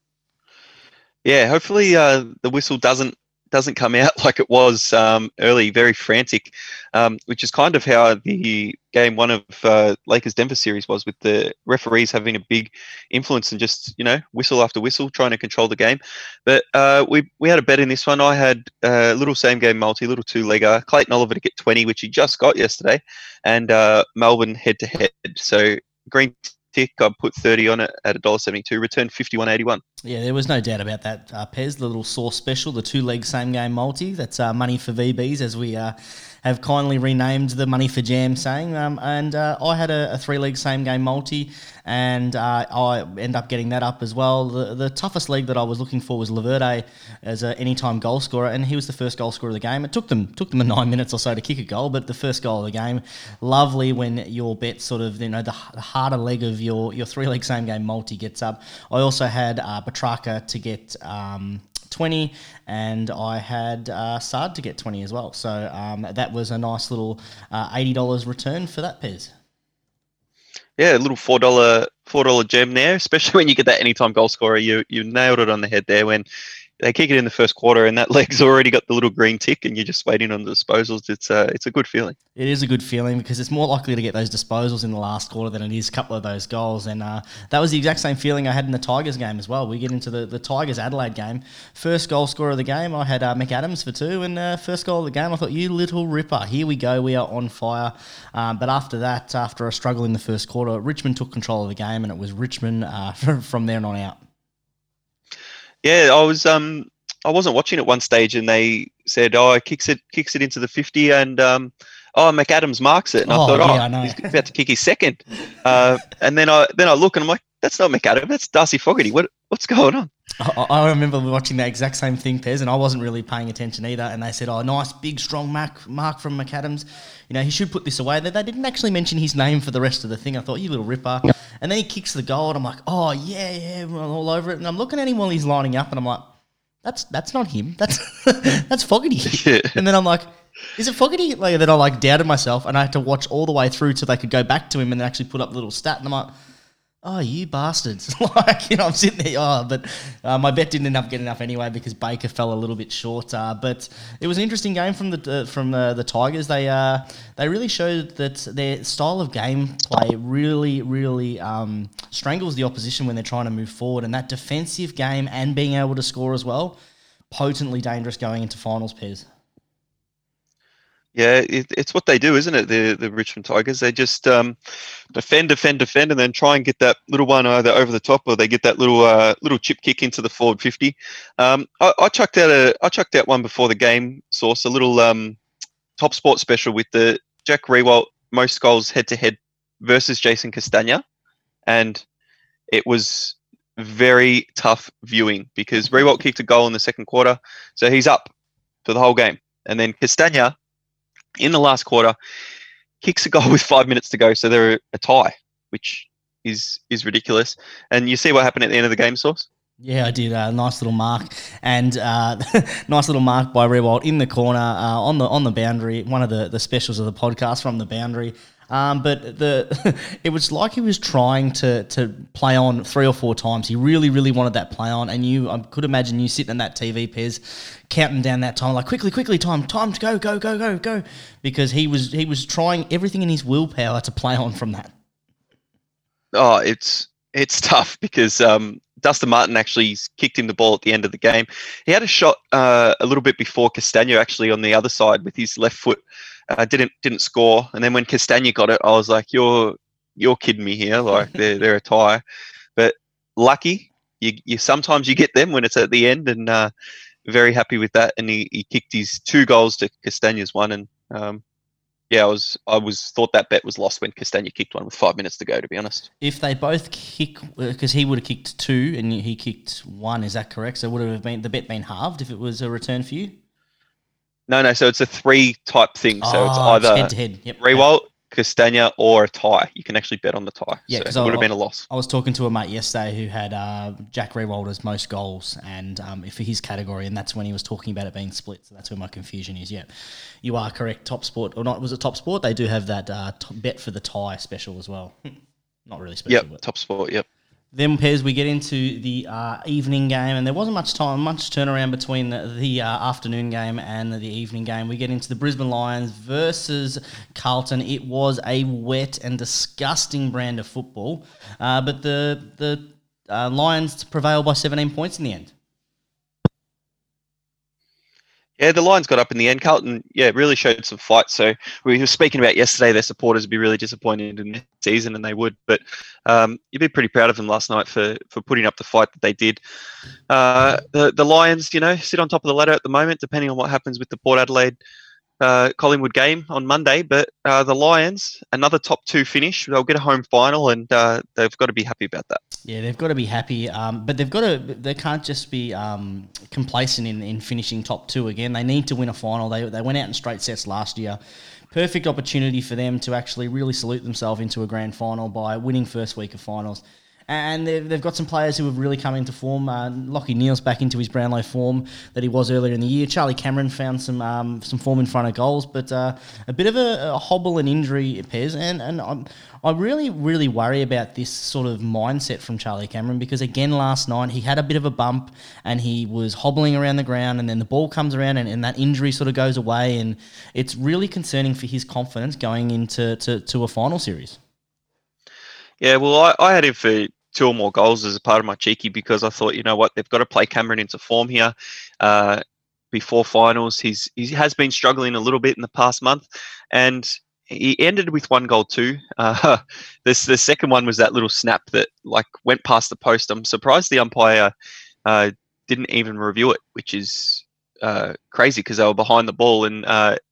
Yeah, hopefully uh, the whistle doesn't doesn't come out like it was um, early, very frantic, um, which is kind of how the game one of uh, Lakers Denver series was, with the referees having a big influence and just you know whistle after whistle trying to control the game. But uh, we we had a bet in this one. I had a little same game multi, little two legger. Clayton Oliver to get twenty, which he just got yesterday, and uh, Melbourne head to head. So green tick. I put 30 on it at $1.72, returned 51.81. Yeah, there was no doubt about that. Uh, Pez, the little sauce special, the two leg same game multi. That's uh, money for VBs, as we uh, have kindly renamed the money for jam saying. Um, and uh, I had a, a three leg same game multi, and uh, I end up getting that up as well. The, the toughest leg that I was looking for was Laverde as an anytime goal scorer, and he was the first goal scorer of the game. It took them took them nine minutes or so to kick a goal, but the first goal of the game, lovely when your bet sort of you know the, the harder leg of your your three leg same game multi gets up. I also had uh, Petracca to get. Um, 20 and I had uh, Sard to get 20 as well. So um, that was a nice little uh, $80 return for that Pez. Yeah, a little four dollar four dollar gem there, especially when you get that anytime goal scorer. You you nailed it on the head there when they kick it in the first quarter and that leg's already got the little green tick and you're just waiting on the disposals. It's a it's a good feeling. It is a good feeling because it's more likely to get those disposals in the last quarter than it is a couple of those goals. And uh, that was the exact same feeling I had in the Tigers game as well. We get into the, the Tigers Adelaide game. First goal scorer of the game, I had uh, McAdams for two. And uh, first goal of the game, I thought, you little ripper, here we go, we are on fire. Um, but after that, after a struggle in the first quarter, Richmond took control of the game and it was Richmond uh, from there on out. Yeah, I was um I wasn't watching at one stage, and they said, "Oh, kicks it, kicks it into the 50, and um, oh, McAdams marks it." And Oh, I thought, yeah, "Oh, I he's about to kick his second. Uh, and then I then I look, and I'm like, "That's not McAdams. That's Darcy Fogarty. What what's going on?" I, I remember watching that exact same thing, Pez, and I wasn't really paying attention either. And they said, "Oh, nice, big, strong mark, mark from McAdams. You know, he should put this away." They, they didn't actually mention his name for the rest of the thing. I thought, "You little ripper!" And then he kicks the goal, and I'm like, "Oh yeah, yeah, we're all over it." And I'm looking at him while he's lining up, and I'm like, "That's that's not him. That's that's Fogarty." Yeah. And then I'm like, "Is it Fogarty?" Like that I like doubted myself, and I had to watch all the way through till they could go back to him and actually put up the little stat. And I'm like. Oh, you bastards! like you know, I'm sitting there. Oh, but uh, my bet didn't end up getting enough anyway because Baker fell a little bit short. Uh, but it was an interesting game from the uh, from uh, the Tigers. They uh, they really showed that their style of game play really really um, strangles the opposition when they're trying to move forward, and that defensive game and being able to score as well, potently dangerous going into finals pairs. Yeah, it, it's what they do, isn't it? The the Richmond Tigers. They just um, defend, defend, defend, and then try and get that little one either over the top or they get that little uh, little chip kick into the forward fifty. Um, I, I chucked out a I chucked out one before the game. Source a little um, top sport special with the Jack Riewoldt most goals head to head versus Jason Castagna, and it was very tough viewing because Riewoldt kicked a goal in the second quarter, so he's up for the whole game, and then Castagna in the last quarter kicks a goal with five minutes to go, so they're a tie, which is is ridiculous. And you see what happened at the end of the game, source. Yeah, I did. A uh, nice little mark, and uh, nice little mark by Riewoldt in the corner uh, on the on the boundary. One of the, the specials of the podcast from the boundary. Um, but the it was like he was trying to to play on three or four times. He really, really wanted that play on, and you I could imagine you sitting in that TV, Pez, counting down that time, like quickly, quickly, time, time to go, go, go, go, go, because he was he was trying everything in his willpower to play on from that. Oh, it's it's tough because um, Dustin Martin actually kicked him the ball at the end of the game. He had a shot uh, a little bit before Castagna actually on the other side with his left foot. Uh, didn't didn't score, and then when Castagna got it, I was like, "You're you're kidding me here! Like they're they're a tie." But lucky, you, you sometimes you get them when it's at the end, and uh, very happy with that. And he, he kicked his two goals to Castagna's one, and um, yeah, I was I was thought that bet was lost when Castagna kicked one with five minutes to go. To be honest, If they both kick, because he would have kicked two and he kicked one, is that correct? So would it have been the bet been halved if it was a return for you? No, no. So it's a three type thing. So it's Oh, either head to head. Yep. Riewoldt, Castagna, or a tie. You can actually bet on the tie. Yeah, so 'cause it would have been a loss. I was talking to a mate yesterday who had uh, Jack Riewoldt's most goals and um, for his category, and that's when he was talking about it being split. So that's where my confusion is. Yeah, you are correct. Top Sport or not? Was it Top Sport? They do have that uh, t- bet for the tie special as well. not really special. Yep, but. top sport. Yep. Then Pez, we get into the uh, evening game, and there wasn't much time, much turnaround between the, the uh, afternoon game and the evening game. We get into the Brisbane Lions versus Carlton. It was a wet and disgusting brand of football, uh, but the the uh, Lions prevailed by 17 points in the end. Yeah, the Lions got up in the end. Carlton, yeah, really showed some fight. So we were speaking about yesterday, their supporters would be really disappointed in this season, and they would. But um, you'd be pretty proud of them last night for for putting up the fight that they did. Uh, the the Lions, you know, sit on top of the ladder at the moment, depending on what happens with the Port Adelaide. Uh, Collingwood game on Monday, but uh, the Lions, another top two finish. They'll get a home final, and uh, they've got to be happy about that. Yeah, they've got to be happy, um, but they've got to. They can't just be um, complacent in, in finishing top two again. They need to win a final. They, they went out in straight sets last year. Perfect opportunity for them to actually really salute themselves into a grand final by winning first week of finals. And they've, they've got some players who have really come into form. Uh, Lachie Neale's back into his Brownlow form that he was earlier in the year. Charlie Cameron found some um, some form in front of goals, but uh, a bit of a, a hobble and injury, Pez. And, and I'm, I really, really worry about this sort of mindset from Charlie Cameron because, again, last night he had a bit of a bump and he was hobbling around the ground, and then the ball comes around and, and that injury sort of goes away. And it's really concerning for his confidence going into to, to a final series. Yeah, well, I, I had him for two or more goals as a part of my cheeky because I thought, you know what, they've got to play Cameron into form here uh, before finals. He's he has been struggling a little bit in the past month, and he ended with one goal too. Uh, this the second one was that little snap that like went past the post. I'm surprised the umpire uh, didn't even review it, which is uh, crazy because they were behind the ball and uh,